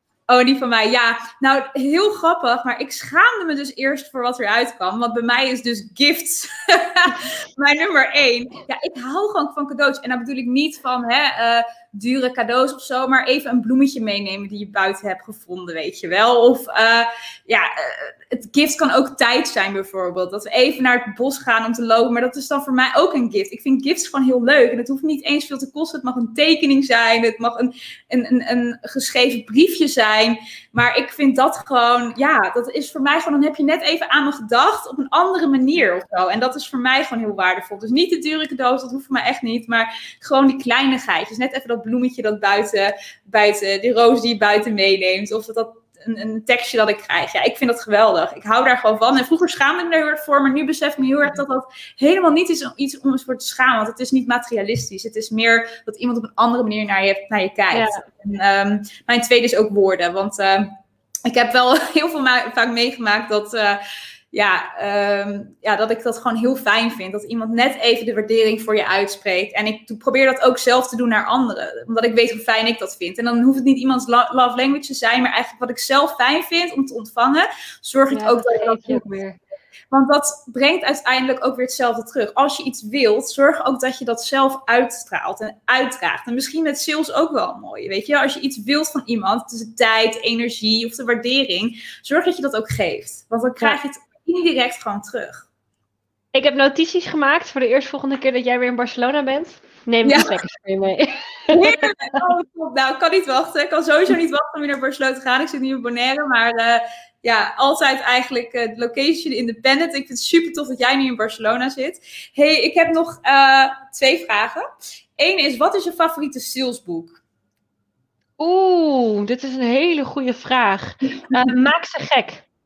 Oh, die van mij, ja. Nou, heel grappig, maar ik schaamde me dus eerst voor wat eruit kwam. Want bij mij is dus gifts mijn nummer één. Ja, ik hou gewoon van cadeautjes. En dan bedoel ik niet van hè, eh, dure cadeaus of zo, maar even een bloemetje meenemen die je buiten hebt gevonden, weet je wel. Of eh, ja, eh, het gift kan ook tijd zijn bijvoorbeeld. Dat we even naar het bos gaan om te lopen, maar dat is dan voor mij ook een gift. Ik vind gifts gewoon heel leuk en het hoeft niet eens veel te kosten. Het mag een tekening zijn, het mag een, een, een, een geschreven briefje zijn. Maar ik vind dat gewoon, ja, dat is voor mij gewoon, dan heb je net even aan me gedacht op een andere manier of zo. En dat is voor mij gewoon heel waardevol. Dus niet de dure cadeaus, dat hoeft voor mij echt niet. Maar gewoon die kleinigheidjes. Net even dat bloemetje dat buiten, buiten die roos die je buiten meeneemt. Of dat, dat een, een tekstje dat ik krijg. Ja, ik vind dat geweldig. Ik hou daar gewoon van. En vroeger schaamde ik me er heel erg voor, maar nu besef ik me heel erg dat dat helemaal niet is om iets om eens voor te schamen. Want het is niet materialistisch. Het is meer dat iemand op een andere manier naar je, naar je kijkt. En, ehm, mijn tweede is ook woorden. Want ehm, ik heb wel heel veel vaak meegemaakt dat, eh, ja, ehm, ja, dat ik dat gewoon heel fijn vind. Dat iemand net even de waardering voor je uitspreekt. En ik doe- probeer dat ook zelf te doen naar anderen. Omdat ik weet hoe fijn ik dat vind. En dan hoeft het niet iemands lo- love language te zijn. Maar eigenlijk wat ik zelf fijn vind om te ontvangen. Zorg ik ook dat ik dat weer. want dat brengt uiteindelijk ook weer hetzelfde terug. Als je iets wilt, zorg ook dat je dat zelf uitstraalt en uitdraagt. En misschien met sales ook wel mooi. Weet je, als je iets wilt van iemand, de tijd, energie of de waardering, zorg dat je dat ook geeft. Want dan krijg je het indirect gewoon terug. Ik heb notities gemaakt voor de eerstvolgende keer dat jij weer in Barcelona bent. Neem Ja. de trekkers mee mee. Heerlijk. Oh, top. nou, ik kan niet wachten. Ik kan sowieso niet wachten om weer naar Barcelona te gaan. Ik zit nu in Bonaire, maar eh, ja, altijd eigenlijk eh, location independent. Ik vind het super tof dat jij nu in Barcelona zit. hey, ik heb nog eh, twee vragen. Eén is, wat is je favoriete salesboek? Oeh, dit is een hele goede vraag. Maak ze gek.